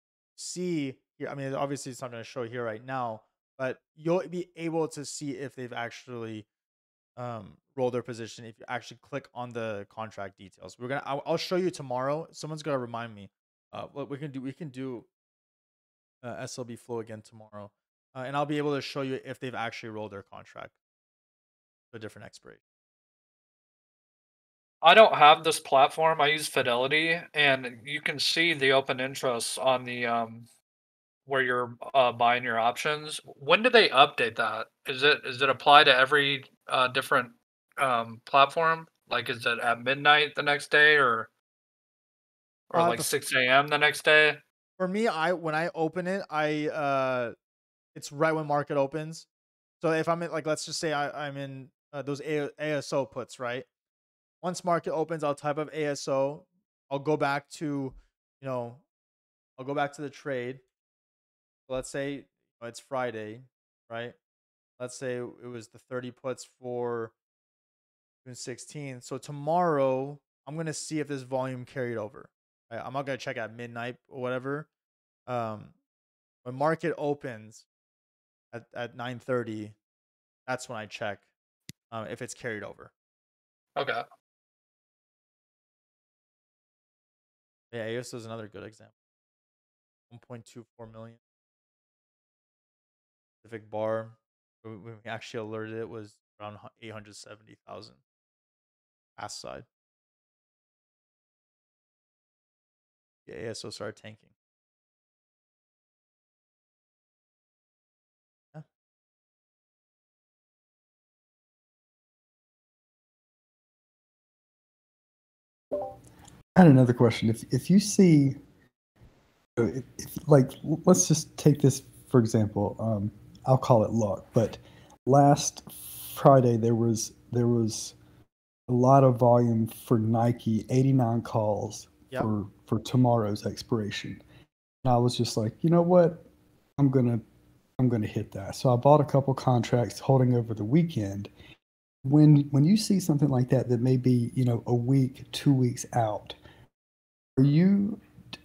see here. I mean, obviously, it's not going to show here right now, but you'll be able to see if they've actually um, roll their position if you actually click on the contract details. We're gonna. I'll, I'll show you tomorrow. Someone's gonna remind me. Uh, what we can do. We can do uh, SLB flow again tomorrow, uh, and I'll be able to show you if they've actually rolled their contract to a different expiration. I don't have this platform. I use Fidelity, and you can see the open interest on the um where you're uh, buying your options. When do they update that? Is it is it apply to every uh, different um, platform? Like, is it at midnight the next day, or or Uh, like the six a.m. the next day? For me, I when I open it, I uh, it's right when market opens. So if I'm in, like, let's just say I, I'm in uh, those A- ASO puts, right? Once market opens, I'll type up ASO. I'll go back to, you know, I'll go back to the trade. So let's say it's Friday, right? Let's say it was the 30 puts for June 16th. So tomorrow, I'm gonna see if this volume carried over. I'm not gonna check at midnight or whatever. Um, when market opens at at 9:30, that's when I check um, if it's carried over. Okay. Yeah, ASO is another good example. 1.24 million. Pacific Bar, when we actually alerted it was around 870,000. Ass side. Yeah, yeah, so started tanking. I had another question. If if you see, uh, if, like, let's just take this for example. Um, I'll call it luck, but last Friday there was there was a lot of volume for Nike, 89 calls Yep. for for tomorrow's expiration. And I was just like, you know what? I'm gonna I'm gonna hit that. So I bought a couple contracts holding over the weekend. When when you see something like that that may be, you know, a week, two weeks out, are you